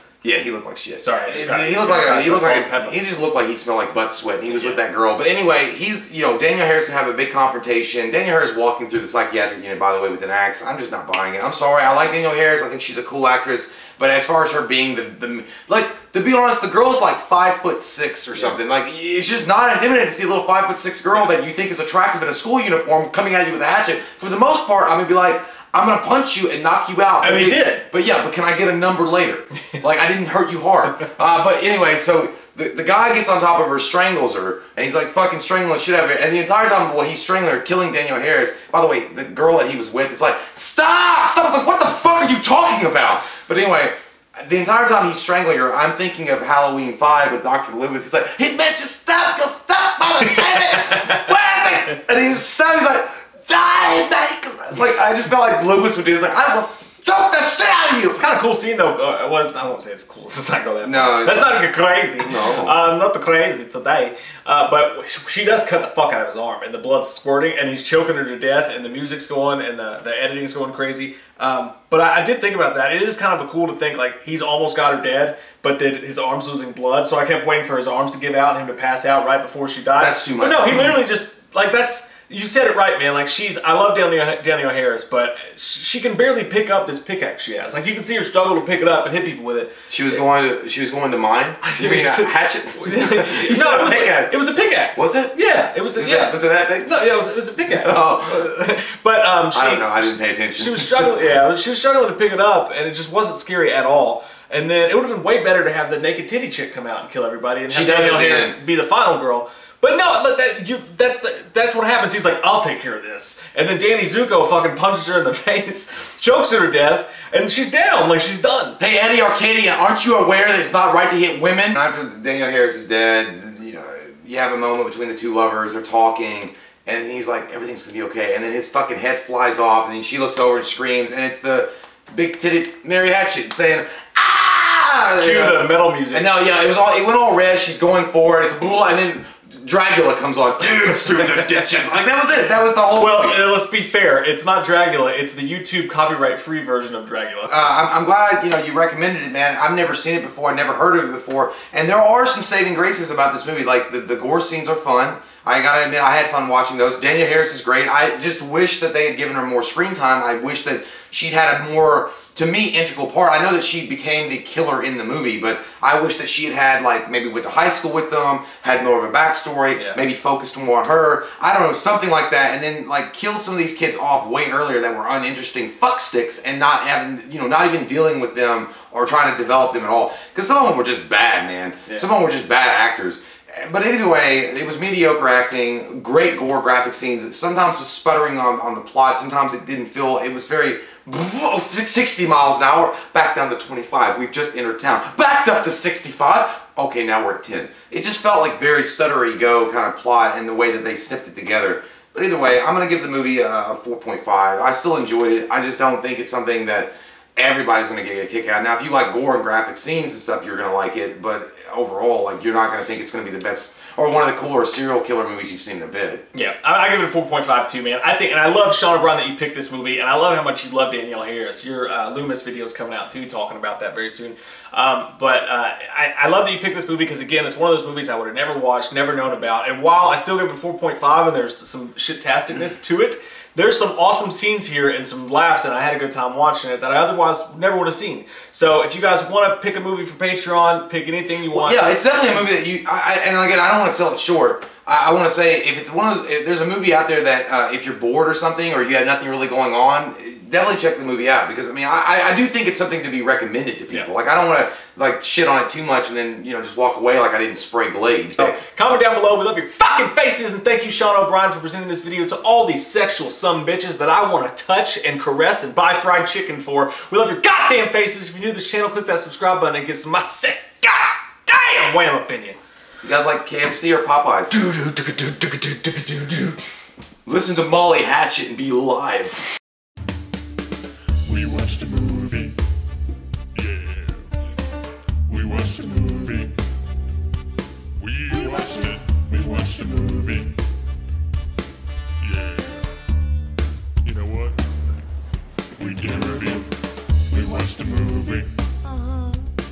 Yeah, he looked like shit. Sorry, I just got- he looked like a, he looked like and pepper. he just looked like he smelled like butt sweat. And he was with that girl. But anyway, he's you know Daniel Harrison have a big confrontation. Danielle Harris walking through the psychiatric unit by the way with an axe. I'm just not buying it. I'm sorry. I like Danielle Harris. I think she's a cool actress. But as far as her being the the like to be honest, the girl's like five foot six or something. Like it's just not intimidating to see a little five foot six girl that you think is attractive in a school uniform coming at you with a hatchet. For the most part, I'm gonna be like. I'm gonna punch you and knock you out. And he did. But yeah, but can I get a number later? like I didn't hurt you hard. Uh, but anyway, so the, the guy gets on top of her, strangles her, and he's like fucking strangling shit out of her. And the entire time while he's strangling her, killing Danielle Harris. By the way, the girl that he was with is like, stop, stop. It's like, what the fuck are you talking about? But anyway. The entire time he's strangling her, I'm thinking of Halloween 5 with Dr. Lewis. He's like, he meant you stop, you'll stop, mother damn! Where is it? And he stops, he's like, die, mate! Like, I just felt like Lewis would do this, like, I will choke the shit out of you! It's kind of cool scene though. Uh, it was I won't say it's cool. Let's not go that. No, far. it's that's not. not crazy. No. uh, not the crazy today. Uh, but she does cut the fuck out of his arm, and the blood's squirting, and he's choking her to death, and the music's going, and the the editing's going crazy. Um, but I, I did think about that. It is kind of cool to think like he's almost got her dead, but that his arm's losing blood. So I kept waiting for his arms to give out and him to pass out right before she died. That's too But much. no, he literally just like that's. You said it right, man. Like she's, I love Danielle, Danielle Harris, but she can barely pick up this pickaxe she has. Like you can see her struggle to pick it up and hit people with it. She was going to, she was going to mine? You mean a hatchet? no, it was, pickaxe. it was a pickaxe. Was it? Yeah, it was. A, Was yeah, it, was it that big? no, yeah, it was, it was a pickaxe. Oh. but um, she, I don't know, I didn't pay attention. She was struggling. Yeah, she was struggling to pick it up, and it just wasn't scary at all. And then it would have been way better to have the naked titty chick come out and kill everybody, and have Danielle Harris be the final girl. But no, but that you that's the that's what happens. He's like, I'll take care of this, and then Danny Zuko fucking punches her in the face, chokes her to death, and she's down, like she's done. Hey Eddie Arcadia, aren't you aware that it's not right to hit women? After Danielle Harris is dead, you know, you have a moment between the two lovers, they're talking, and he's like, everything's gonna be okay. And then his fucking head flies off, and she looks over and screams, and it's the big titted Mary Hatchet saying, ah! Cue You know? the metal music. And now, yeah, it was all, it went all red, she's going for it, it's blah, and then Dragula comes on, through the ditches. Like, that was it, that was the whole well, let's be fair. It's not Dragula. It's the YouTube copyright-free version of Dragula. Uh, I'm, I'm glad you know you recommended it, man. I've never seen it before. I never heard of it before, and there are some saving graces about this movie. Like the, the gore scenes are fun. I gotta admit, I had fun watching those. Danielle Harris is great. I just wish that they had given her more screen time. I wish that she'd had a more, to me, integral part. I know that she became the killer in the movie, but I wish that she had had like maybe went to high school with them, had more of a backstory, Yeah. maybe focused more on her. I don't know, something like that, and then like killed some of these kids off way earlier that were uninteresting fuck sticks and not having, you know, not even dealing with them or trying to develop them at all. Because some of them were just bad, man. Yeah. Some of them were just bad actors. But either way, it was mediocre acting, great gore graphic scenes. It sometimes was sputtering on, on the plot. Sometimes it didn't feel, it was very 60 miles an hour, back down to 25. We've just entered town. Backed up to 65, okay, now we're at 10. It just felt like very stuttery go kind of plot and the way that they snipped it together. But either way, I'm going to give the movie a, a 4.5. I still enjoyed it. I just don't think it's something that everybody's going to get a kick out. Now, if you like gore and graphic scenes and stuff, you're going to like it. But overall, like you're not going to think it's going to be the best or one of the cooler serial killer movies you've seen in a bit. Yeah, I, I give it a 4.5 too, man. I think, and I love Sean O'Brien that you picked this movie, and I love how much you love Danielle Harris. Your uh, Loomis video is coming out too, talking about that very soon. Um, but uh, I, I love that you picked this movie because again, it's one of those movies I would have never watched, never known about. And while I still give it a 4.5, and there's some shit-tasticness to it, there's some awesome scenes here and some laughs, and I had a good time watching it that I otherwise never would have seen. So if you guys want to pick a movie for Patreon, pick anything you want. Yeah, it's definitely a movie that you. I, I, and again, I don't want to sell it short. I, I want to say if it's one of those, if there's a movie out there that uh, if you're bored or something or you had nothing really going on, definitely check the movie out because I mean I, I do think it's something to be recommended to people. Yeah. Like I don't want to like shit on it too much and then you know just walk away like I didn't spray Glade. So, comment down below. We love your fucking faces. And thank you, Sean O'Brien, for presenting this video to all these sexual some bitches that I want to touch and caress and buy fried chicken for. We love your goddamn faces. If you're new to this channel, click that subscribe button and get some of my sick goddamn wham opinion. You guys like KFC or Popeyes? Listen to Molly Hatchet and be live. We watched a movie. watched it. We watched a movie. Yeah. You know what? We did a review. We watched a movie. Uh-huh.